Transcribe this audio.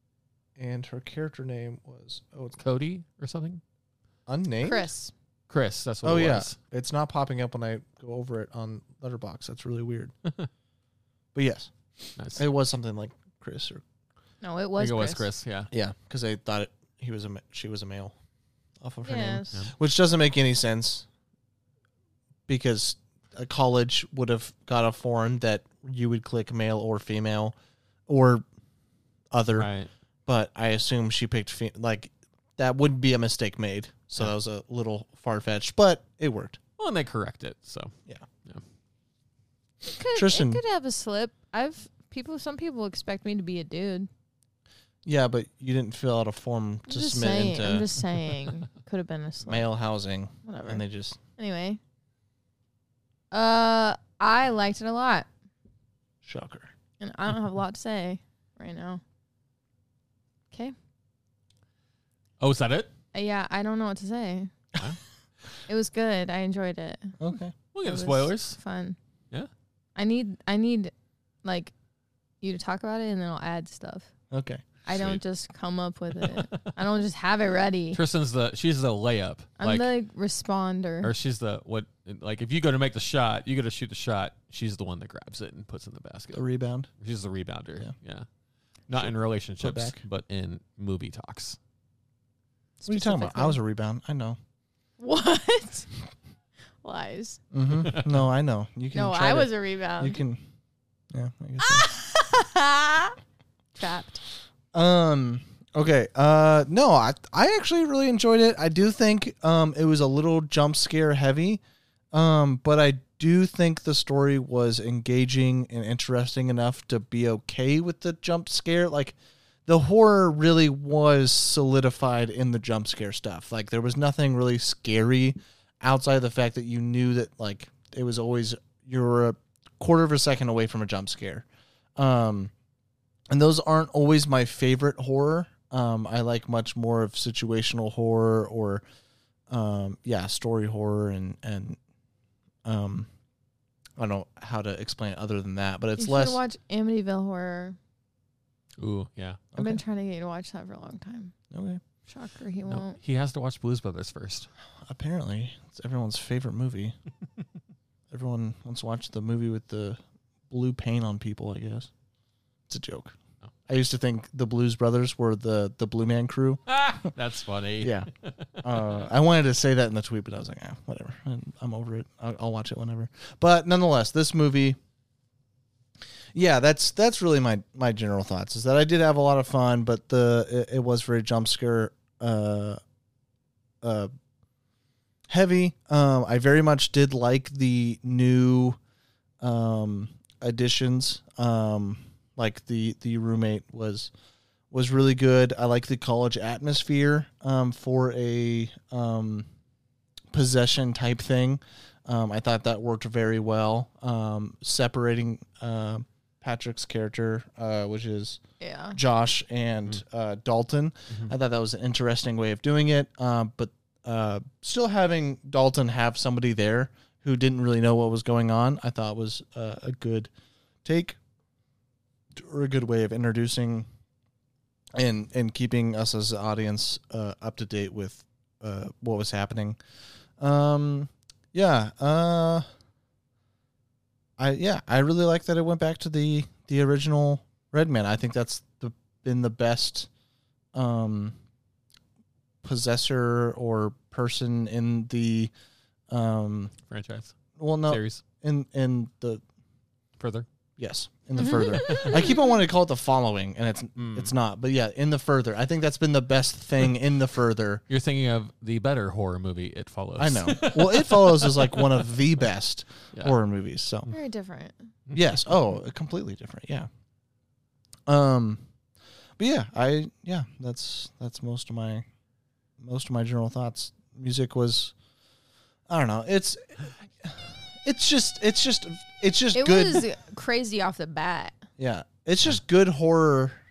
and her character name was oh it's Cody or something? Unnamed. Chris. Chris, that's what Oh it yeah, was. it's not popping up when I go over it on Letterbox. That's really weird. but yes, Nice. it was something like Chris or No, it I was think it Chris. was Chris. Yeah. yeah, because they thought it, he was a ma- she was a male off of her name, Yes. which doesn't make any sense because a college would have got a form that you would click male or female or other. Right. but I assume she picked fe- like that wouldn't be a mistake made. So that was a little far fetched, but it worked. Well, and they correct it. So It could, Tristan. It could have a slip. I've people. Some people expect me to be a dude. Yeah, but you didn't fill out a form I'm to just submit saying. I'm into just saying. Could have been a slip. male housing, Whatever. and they just anyway. Uh, I liked it a lot, shocker. and I don't have a lot to say right now. Okay. Oh, is that it? Uh, yeah, I don't know what to say. Huh? it was good. I enjoyed it. Okay, We'll get It to was spoilers. Fun. Yeah. I need. I need, like, you to talk about it, and then I'll add stuff. okay. I don't just come up with it. I don't just have it ready. Tristan's the she's the layup. I'm like the responder. or she's the what like if you go to make the shot, you go to shoot the shot, she's the one that grabs it and puts it in the basket. The rebound. She's the rebounder. Yeah. Yeah. Not in relationships, back. but in movie talks. What are you talking about? I was a rebound. I know. What? Lies. Mm-hmm. no, I know. You can. No, try I to- was a rebound. You can. Yeah. I guess so. Trapped. Um. Okay. Uh. No. I I actually really enjoyed it. I do think um it was a little jump scare heavy, um. But I do think the story was engaging and interesting enough to be okay with the jump scare. Like, the horror really was solidified in the jump scare stuff. Like, there was nothing really scary outside of the fact that you knew that like it was always you were a quarter of a second away from a jump scare. Um and those aren't always my favorite horror. Um, I like much more of situational horror or, um, yeah, story horror and and, um, I don't know how to explain it other than that, but it's you less. should watch Amityville Horror. Ooh, yeah. I've been Okay. trying to get you to watch that for a long time. okay. Shocker, he No, won't. he has to watch Blues Brothers first. Apparently, it's everyone's favorite movie. Everyone wants to watch the movie with the blue paint on people. I guess it's a joke. Oh. I used to think the Blues Brothers were the the Blue Man Crew. That's funny. Yeah. Uh, I wanted to say that in the tweet, but I was like, ah, whatever. I'm- I'm over it. I'll, I'll watch it whenever. But nonetheless, this movie. Yeah, that's that's really my my general thoughts is that I did have a lot of fun, but the it, it was very jump scare uh, uh, heavy. Um, I very much did like the new um, additions. Um, like the the roommate was was really good. I like the college atmosphere um, for a um, possession type thing. Um, I thought that worked very well. Um, separating uh, Patrick's character, uh, which is Yeah. Josh and uh, Dalton, I thought that was an interesting way of doing it. Um, but uh, still having Dalton have somebody there who didn't really know what was going on, I thought was uh, a good take or a good way of introducing and and keeping us as the audience uh, up to date with uh, what was happening. Um, yeah, uh, I yeah, I really like that it went back to the the original Redman. I think that's the been the best um, possessor or person in the um, Franchise. well no Series. in in the Further. Yes, in the further. I keep on wanting to call it the following, and it's Mm-hmm. it's not. But yeah, in the further. I think that's been the best thing in the further. You're thinking of the better horror movie it follows. I know. Well, it follows is like one of the best horror movies. So Very different. yes, oh, completely different. Yeah. Um, but yeah, I yeah, that's that's most of my most of my general thoughts. Music was, I don't know. It's it's just it's just it's just It good. was crazy off the bat. Yeah, it's just good horror.